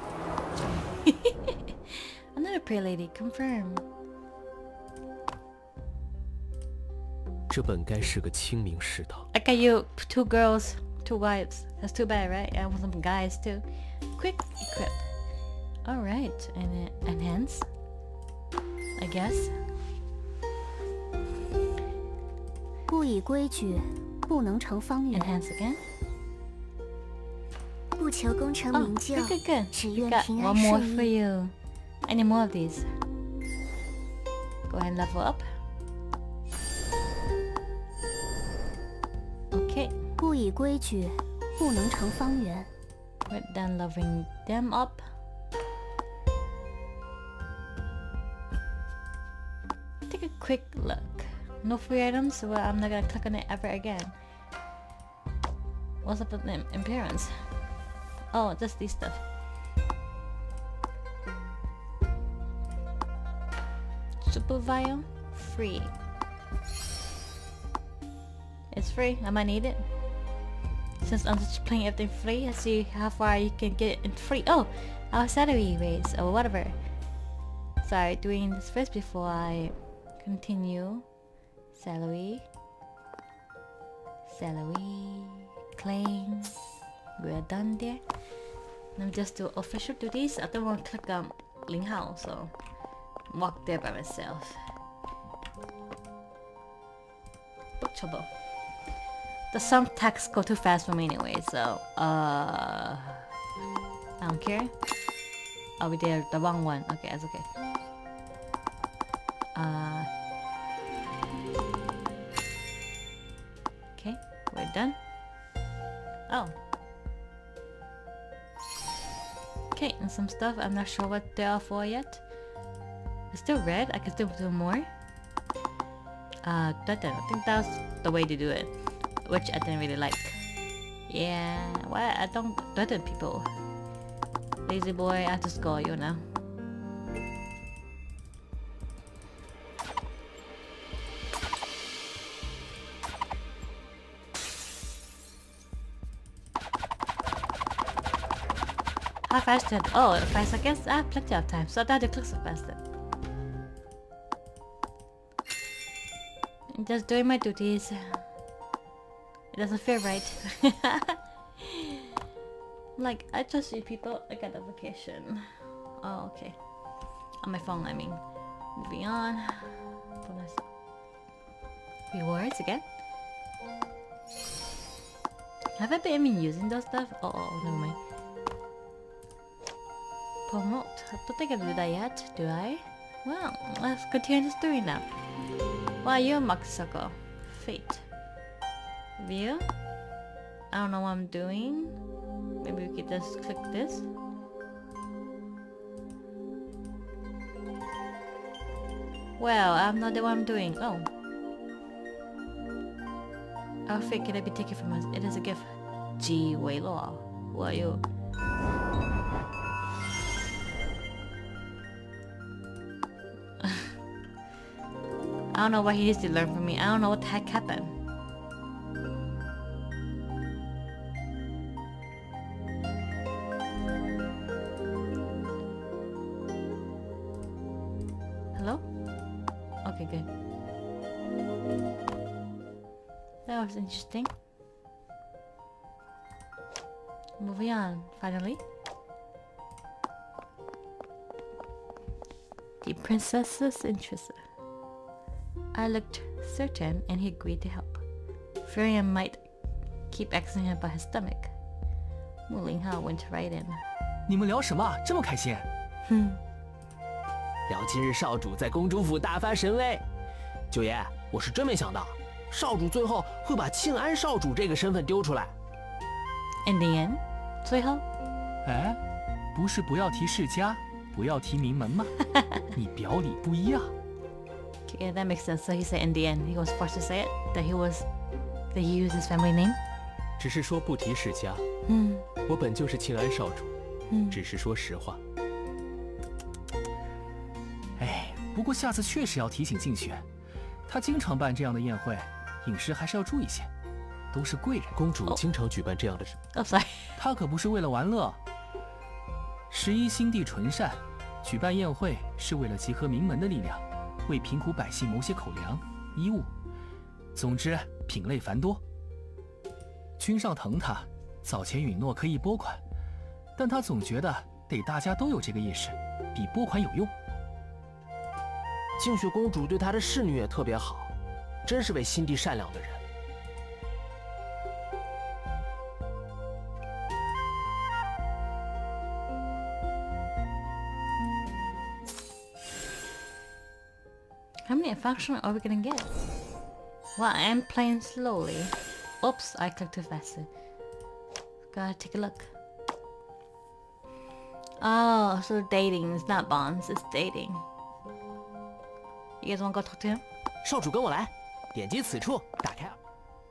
Prey Lady, confirm. 这本该是个清明世道。I got you two girls, two wives. That's too bad, right? I want some guys too. Quick equip. All right, and enhance. I guess. 不以规矩，不能成方圆。Enhance again. 不求功成名就，只愿平安顺利。any more of these. Go ahead and level up. Okay. 不以规矩，不能成方圆。We're done leveling them up. Take a quick look. No free items, so uh, I'm not gonna click on it ever again. What's up with the appearance? Oh, just these stuff. Super Vial? Free. It's free. I might need it. Since I'm just playing everything free, let's see how far you can get it free. Oh! Our salary raise or whatever. Sorry, doing this first before I continue. Salary. Salary. Claim. We're done there. Let me just do official duties. I don't want to click on Ling Hao, so walk there by myself. Book trouble. The some texts go too fast for me anyway, so uh I don't care. Are we there? The wrong one. Okay, that's okay. Uh Okay, we're done. Oh. Okay, and some stuff I'm not sure what they are for yet. It's still red, I can still do more. Uh, that, I think that's the way to do it. Which I didn't really like. Yeah, why I don't threaten people. Lazy boy, I just score you now. How fast did Oh, five seconds? I have plenty of time, so I thought it click so fast Just doing my duties. It doesn't feel right. like, I trust you people. I got a vacation. Oh, okay. On my phone, I mean. Moving on. Bonus. Rewards again? Have I been using those stuff? Oh, oh, never mind. Promote. I don't think I do that yet, do I? Well, let's continue this doing that. Why you Maxako? Fate. View? I don't know what I'm doing. Maybe we could just click this. Well, I'm not the one I'm doing. Oh. Our fate can be taken from us. It is a gift. Gee, Wei Luo. Who are you? I don't know what he needs to learn from me. I don't know what the heck happened. Hello? Okay, good. That was interesting. Moving on, finally. The princess's interest. I looked certain and he agreed to help. Fearing I might keep asking him about his stomach. Mu Linghao went right in. 你们聊什么？这么开心？Hmm. 聊今日少主在公主府大发神威。九爷，我是真没想到，少主最后会把庆安少主这个身份丢出来。In the end, 最后哎，不是不要提世家，不要提名门吗？你表里不一啊！Yeah, that makes sense. So he said in the end, he was forced to say it that he was that he used his family name. 只是说不提世家。嗯。我本就是秦安少主。嗯。只是说实话。哎，不过下次确实要提醒静雪，她经常办这样的宴会，饮食还是要注意些。都是贵人，公主经常举办这样的事。哦、oh. sorry。她可不是为了玩乐。十一心地纯善，举办宴会是为了集合名门的力量。为贫苦百姓谋些口粮、衣物，总之品类繁多。君上疼她，早前允诺可以拨款，但她总觉得得大家都有这个意识，比拨款有用。静雪公主对她的侍女也特别好，真是位心地善良的人。What are we gonna get? Well, I'm playing slowly. Oops, I clicked too fast. Gotta take a look. Oh, so dating is not bonds, it's dating. You guys wanna go talk to him? 少主跟我来，点击此处打开。